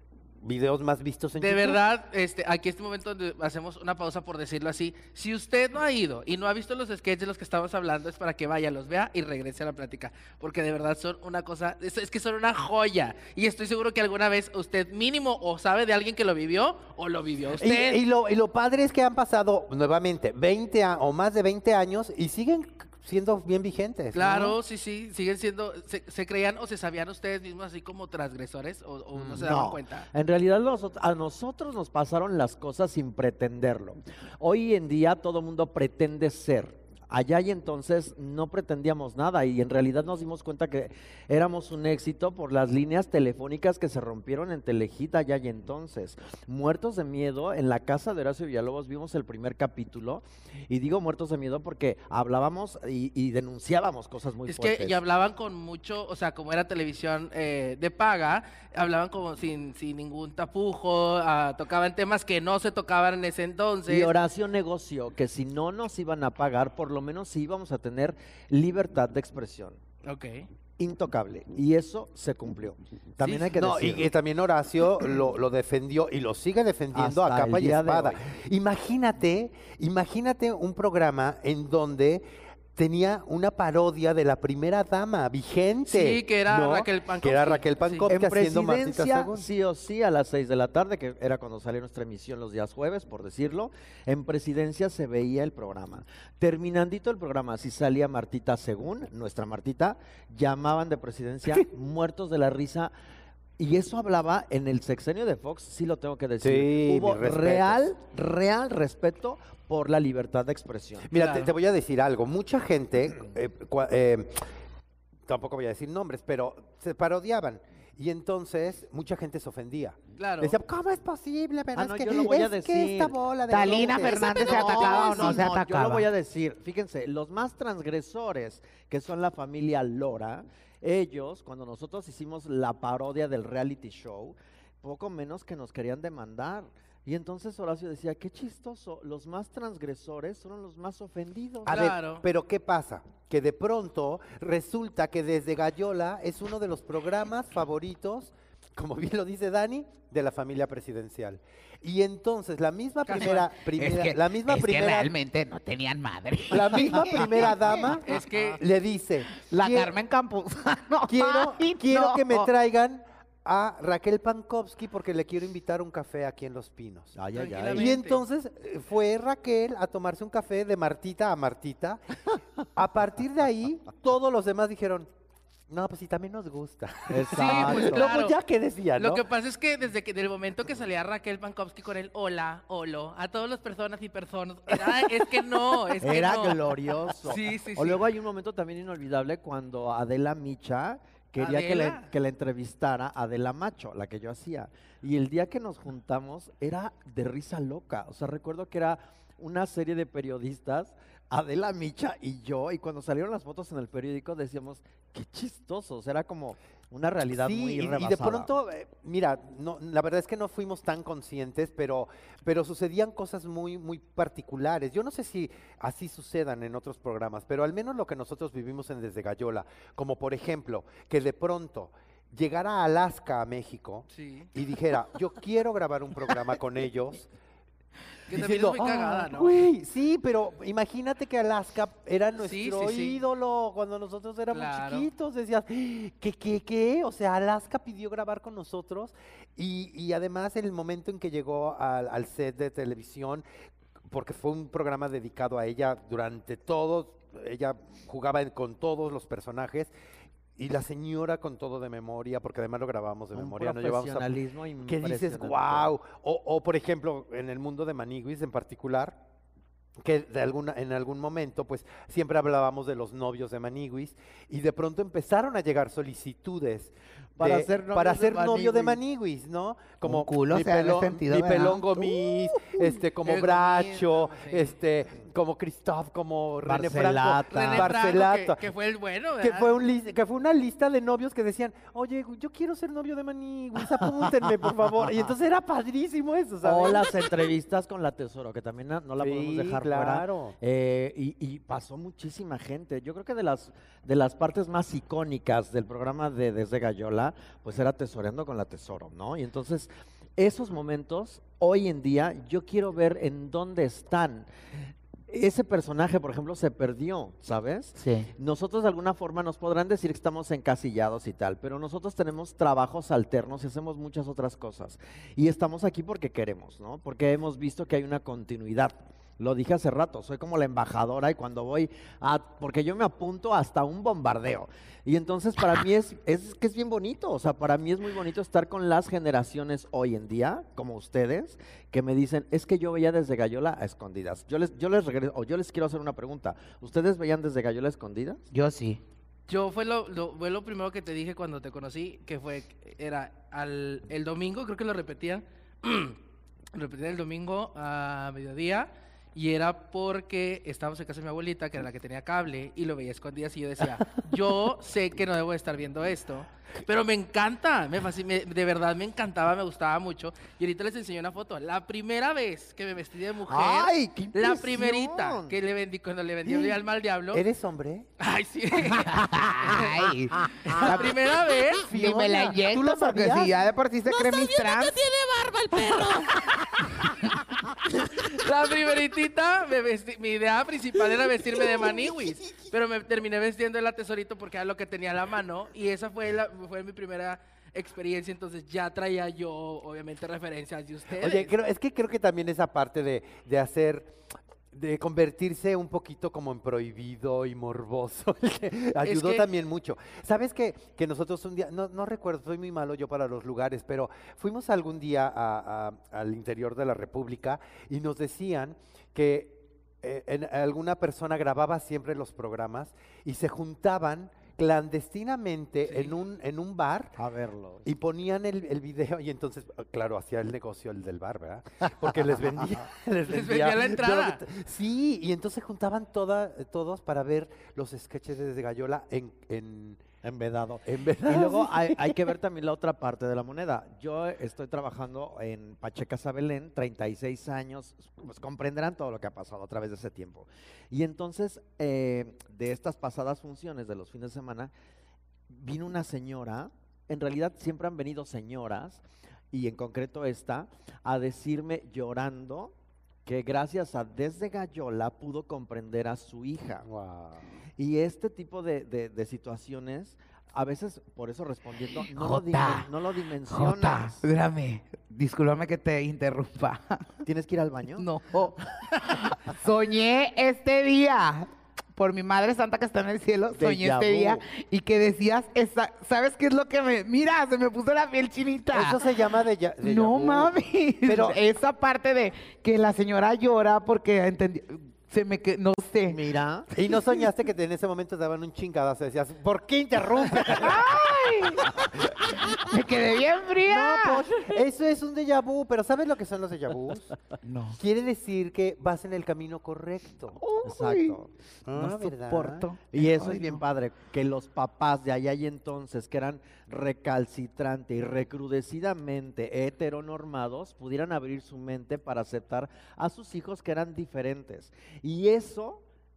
videos más vistos en De YouTube. verdad, este, aquí este momento donde hacemos una pausa por decirlo así. Si usted no ha ido y no ha visto los sketches de los que estamos hablando, es para que vaya, los vea y regrese a la plática. Porque de verdad son una cosa, es, es que son una joya. Y estoy seguro que alguna vez usted mínimo o sabe de alguien que lo vivió o lo vivió Y, usted. y lo, y lo padre es que han pasado nuevamente 20 a- o más de 20 años y siguen c- siendo bien vigentes. ¿no? Claro, sí, sí, siguen siendo, se, se creían o se sabían ustedes mismos así como transgresores o, o no se daban cuenta. En realidad nosot- a nosotros nos pasaron las cosas sin pretenderlo. Hoy en día todo mundo pretende ser. Allá y entonces no pretendíamos nada y en realidad nos dimos cuenta que éramos un éxito por las líneas telefónicas que se rompieron en Telejita allá y entonces. Muertos de miedo, en la casa de Horacio Villalobos vimos el primer capítulo y digo muertos de miedo porque hablábamos y, y denunciábamos cosas muy es fuertes. que y hablaban con mucho, o sea, como era televisión eh, de paga, hablaban como sin, sin ningún tapujo, ah, tocaban temas que no se tocaban en ese entonces. Y Horacio negoció que si no nos iban a pagar, por lo menos sí íbamos a tener libertad de expresión. Ok. Intocable. Y eso se cumplió. También hay que No, y, decirlo. que también Horacio lo, lo defendió y lo sigue defendiendo Hasta a capa el y día de espada. hoy. Imagínate, imagínate un programa en donde tenía una parodia de la primera dama vigente. Sí, que era ¿no? Raquel Pancopsky. Que era Raquel Pancopsky En haciendo Martita presidencia, Sagún. sí o sí, a las 6 de la tarde, que era cuando salía nuestra emisión los días jueves, por decirlo, en presidencia se veía el programa. Terminandito el programa, si salía Martita Según, nuestra Martita, llamaban de presidencia muertos de la risa. Y eso hablaba en el sexenio de Fox, sí lo tengo que decir. Sí, Hubo mis respetos. real, real respeto por la libertad de expresión. Mira, te, Claro. te voy a decir algo. Mucha gente, eh, cua- eh, tampoco voy a decir nombres, pero se parodiaban. Y entonces mucha gente se ofendía. Claro. Decía, ¿cómo es posible? Pero Ah, es no, que, yo lo voy a es que decir. esta bola de Talina brujas- Fernández se No, atacaba o no se Simón, Yo atacaba. lo voy a decir. Fíjense, los más transgresores, que son la familia Lora, ellos, cuando nosotros hicimos la parodia del reality show, poco menos que nos querían demandar. Y entonces Horacio decía, qué chistoso, los más transgresores son los más ofendidos. A Claro. ver, pero ¿qué pasa? Que de pronto resulta que desde Gallola es uno de los programas favoritos, como bien lo dice Dani, de la familia presidencial. Y entonces la misma primera, primera, es que, la misma es que primera, realmente no tenían madre. la misma primera dama Es que- le dice, La "Quie- Carmen Campuzano. quiero, ay, quiero no. que me traigan a Raquel Pankowski porque le quiero invitar un café aquí en Los Pinos. Ay, ay, ay. Tranquilamente. Y entonces eh, fue Raquel a tomarse un café de Martita a Martita. A partir de ahí, todos los demás dijeron, no, pues sí, también nos gusta. Exacto. pues, claro. Luego Ah, ya que decía, ¿no? Lo que pasa es que desde que del momento que salía Raquel Pankowski con el hola, holo, a todas las personas y personas, era, es que no, es que Era no. glorioso. Sí, sí, o sí. luego hay un momento también inolvidable cuando Adela Micha quería que la, ¿Adela? que la entrevistara Adela Macho, la que yo hacía. Y el día que nos juntamos era de risa loca. O sea, recuerdo que era una serie de periodistas, Adela Micha y yo, y cuando salieron las fotos en el periódico decíamos, qué chistoso. O sea, era como una realidad Sí, muy y- y, rebasada. de pronto, eh, mira, no, la verdad es que no fuimos tan conscientes, pero, pero sucedían cosas muy, muy particulares. Yo no sé si así sucedan en otros programas, pero al menos lo que nosotros vivimos en Desde Gallola, como por ejemplo, que de pronto llegara Alaska a México Sí. y dijera, yo quiero grabar un programa con ellos. Que también es muy cagada, "Ah, ¿no? güey, sí, pero imagínate que Alaska era nuestro sí, sí. ídolo cuando nosotros éramos Claro. chiquitos. Decías, ¿qué, qué, qué? O sea, Alaska pidió grabar con nosotros y, y además el momento en que llegó al, al set de televisión, porque fue un programa dedicado a ella durante todo, ella jugaba en- con todos los personajes. Y la señora con todo de memoria, porque además lo grabamos de Un memoria, no llevamos a profesionalismo que dices, impresionante. wow. O, o, por ejemplo, en el mundo de Maniguis en particular, que de alguna, en algún momento, pues siempre hablábamos de los novios de Maniguis y de pronto empezaron a llegar solicitudes Para de- ser novios para de ser novio de Maniguis. Maniguis, ¿no? Como Un culo mi, se ha de pelón, sentido, mi ¿verdad? pelón Gomis, este, como el Gomis, Bracho, sí. este, como Christoph, como René Barcelata. Franco, René Franco, Barcelata. que, que fue el bueno, Que ¿verdad? fue, un lis- que fue una lista de novios que decían, oye, gu- yo quiero ser novio de Maniguis, apúntenme, por favor. Y entonces era padrísimo eso, ¿sabes? O las entrevistas con la Tesoro, que también na- no la podemos Sí, dejar fuera. claro. Eh, y, y pasó muchísima gente. Yo creo que de las, de las partes más icónicas del programa de Desde Gallola, pues era tesoreando con la tesoro, ¿no? Y entonces, esos momentos, hoy en día, yo quiero ver en dónde están. Ese personaje, por ejemplo, se perdió, ¿sabes? Sí. Nosotros de alguna forma nos podrán decir que estamos encasillados y tal, pero nosotros tenemos trabajos alternos y hacemos muchas otras cosas. Y estamos aquí porque queremos, ¿no? Porque hemos visto que hay una continuidad. Lo dije hace rato, soy como la embajadora y cuando voy a... porque yo me apunto hasta un bombardeo. Y entonces para mí es, es que es bien bonito, o sea, para mí es muy bonito estar con las generaciones hoy en día, como ustedes, que me dicen, es que yo veía desde Gallola a escondidas. Yo les, yo les regreso, o yo les quiero hacer una pregunta. ¿Ustedes veían desde Gallola a escondidas? Yo sí. Yo fue lo, lo- fue lo primero que te dije cuando te conocí, que fue, era al, el domingo, creo que lo repetían, repetían el domingo a mediodía, y era porque estábamos en casa de mi abuelita, que era la que tenía cable, y lo veía escondidas, y yo decía, yo sé que no debo de estar viendo esto, pero me encanta, me fascina, de verdad me encantaba, me gustaba mucho, y ahorita les enseñé una foto, la primera vez que me vestí de mujer, ¡Ay, qué ¿Eh? la impresión! primerita que le vendí, cuando le vendí mi alma al diablo, ¿Eres hombre? ay sí. Ay. La primera vez. Y me la Fiona, ¿tú lo inyecto porque sabías? si ya de por sí se cree mis ¿Estás viendo trans. que tiene barba el perro? La primeritita, me vestí- mi idea principal era vestirme de maniwis, pero me terminé vestiendo el atesorito porque era lo que tenía a la mano y esa fue, la, fue mi primera experiencia, entonces ya traía yo, obviamente, referencias de ustedes. Oye, creo- es que creo que también esa parte de, de hacer, de convertirse un poquito como en prohibido y morboso, ayudó que- también mucho. ¿Sabes qué? Que nosotros un día, no, no recuerdo, soy muy malo yo para los lugares, pero fuimos algún día a- a- al interior de la República y nos decían que eh, en- alguna persona grababa siempre los programas y se juntaban clandestinamente en, un, en un bar A verlo. y ponían el, el video y entonces, ah, claro, hacía el negocio el del bar, ¿verdad? Porque les vendía, les vendía, vendía la entrada. droga. Sí, y entonces juntaban toda, todos para ver los sketches de Gallola en, en, Envedado. en Y verdad. luego hay, hay que ver también la otra parte de la moneda. Yo estoy trabajando en Pacheca Sabelén, 36 años, pues comprenderán todo lo que ha pasado a través de ese tiempo. Y entonces, eh, de estas pasadas funciones de los fines de semana, vino una señora, en realidad siempre han venido señoras, y en concreto esta, a decirme llorando que gracias a Desde Gallola pudo comprender a su hija. Guau. Y este tipo de, de- de situaciones, a veces, por eso respondiendo, no, lo, Jota, dimen- no lo Jota, dimensionas. espérame. Discúlpame que te interrumpa. ¿Tienes que ir al baño? No. Soñé este día. Por mi madre santa que está en el cielo, Déjà soñé este día vu. y que decías, esa- ¿sabes qué es lo que me.? Mira, se me puso la piel chinita. Eso se llama de ya- de no yabú. mami. Pero Pero- esa parte de que la señora llora porque entendió. Se me que no sé. Mira. Y no soñaste que te- en ese momento te daban un chingadazo, decías, ¿por qué interrumpes? Me quedé bien fría. Eso es un déjà vu, pero ¿sabes lo que son los déjà vus? No. Quiere decir que vas en el camino correcto. Exacto. Ah, no ¿verdad? soporto. Y eso Ay, es bien no. padre, que los papás de allá y entonces, que eran recalcitrante y recrudecidamente heteronormados, pudieran abrir su mente para aceptar a sus hijos que eran diferentes. Y eso,